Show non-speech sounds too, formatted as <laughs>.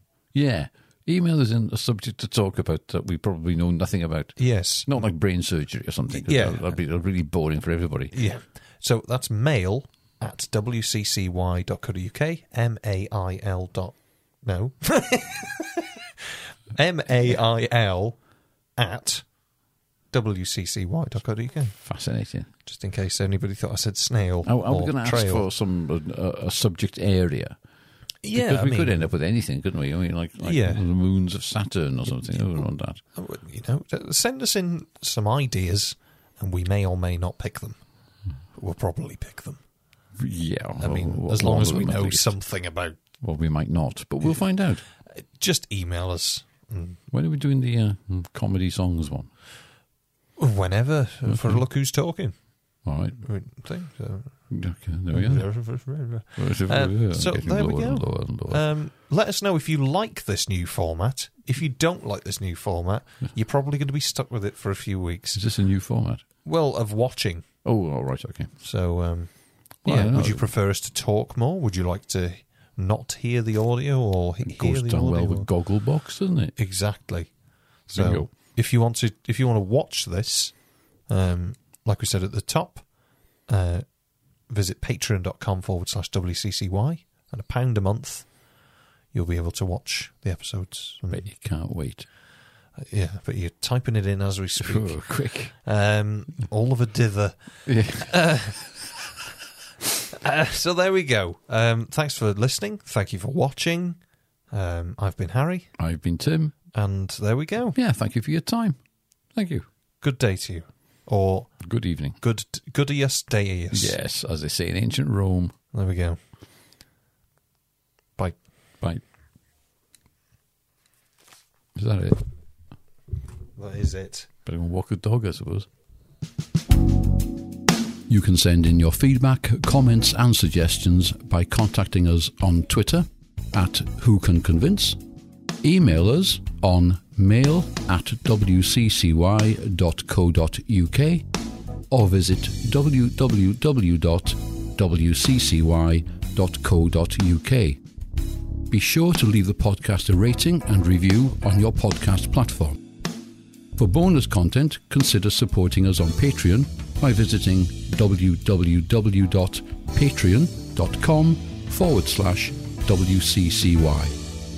Yeah. Email is in a subject to talk about that we probably know nothing about. Yes. Not like brain surgery or something. 'cause Yeah. That'd, that'd be really boring for everybody. Yeah. So that's mail at wccy.co.uk. M A I L dot. No. <laughs> M A I L at wccy.co.uk. Fascinating. Just in case anybody thought I said snail. Oh, I, I was or going to ask trail. for some uh, a subject area. Yeah, because I we mean- could end up with anything, couldn't we? I mean, like, like Yeah. the moons of Saturn or something. I wouldn't want that. you know, uh, send us in some ideas, and we may or may not pick them. We'll probably pick them. Yeah, I mean, well, as long one as of we them at know least. something about. Well, we might not, but we'll find out. Just email us. When are we doing the uh, comedy songs one? Whenever Okay. for look who's talking. All right. We think so. Okay, there we are. Oh, Uh, so Getting there we lower go. and lower and lower. Um, let us know if you like this new format. If you don't like this new format, you're probably going to be stuck with it for a few weeks. Is this a new format? Well, of watching. Oh, all right, okay. So, um, Well, yeah, no, would you prefer us to talk more? Would you like to not hear the audio or he- hear goes the down well audio? with Gogglebox, doesn't it? Exactly. There you So, go. if you want to, if you want to watch this, um, like we said at the top, uh, visit patreon.com forward slash WCCY and a pound a month, you'll be able to watch the episodes. I mean, you can't wait. yeah, but you're typing it in as we speak. Oh, quick. Um, Oliver Dither. Uh, <laughs> uh, so there we go. Um, thanks for listening. Thank you for watching. Um, I've been Harry. I've been Tim. And there we go. Yeah, thank you for your time. Thank you. Good day to you. Or good evening. Good goodiest dayest. Yes, as they say in ancient Rome. There we go. Bye. Bye. Is that it? That is it. Better go and walk a dog, I suppose. You can send in your feedback, comments, and suggestions by contacting us on Twitter at Who Can Convince, email us on mail at wccy.co.uk, or visit www.wccy.co.uk. Be sure to leave the podcast a rating and review on your podcast platform. For bonus content, consider supporting us on Patreon by visiting www.patreon.com forward slash WCCY.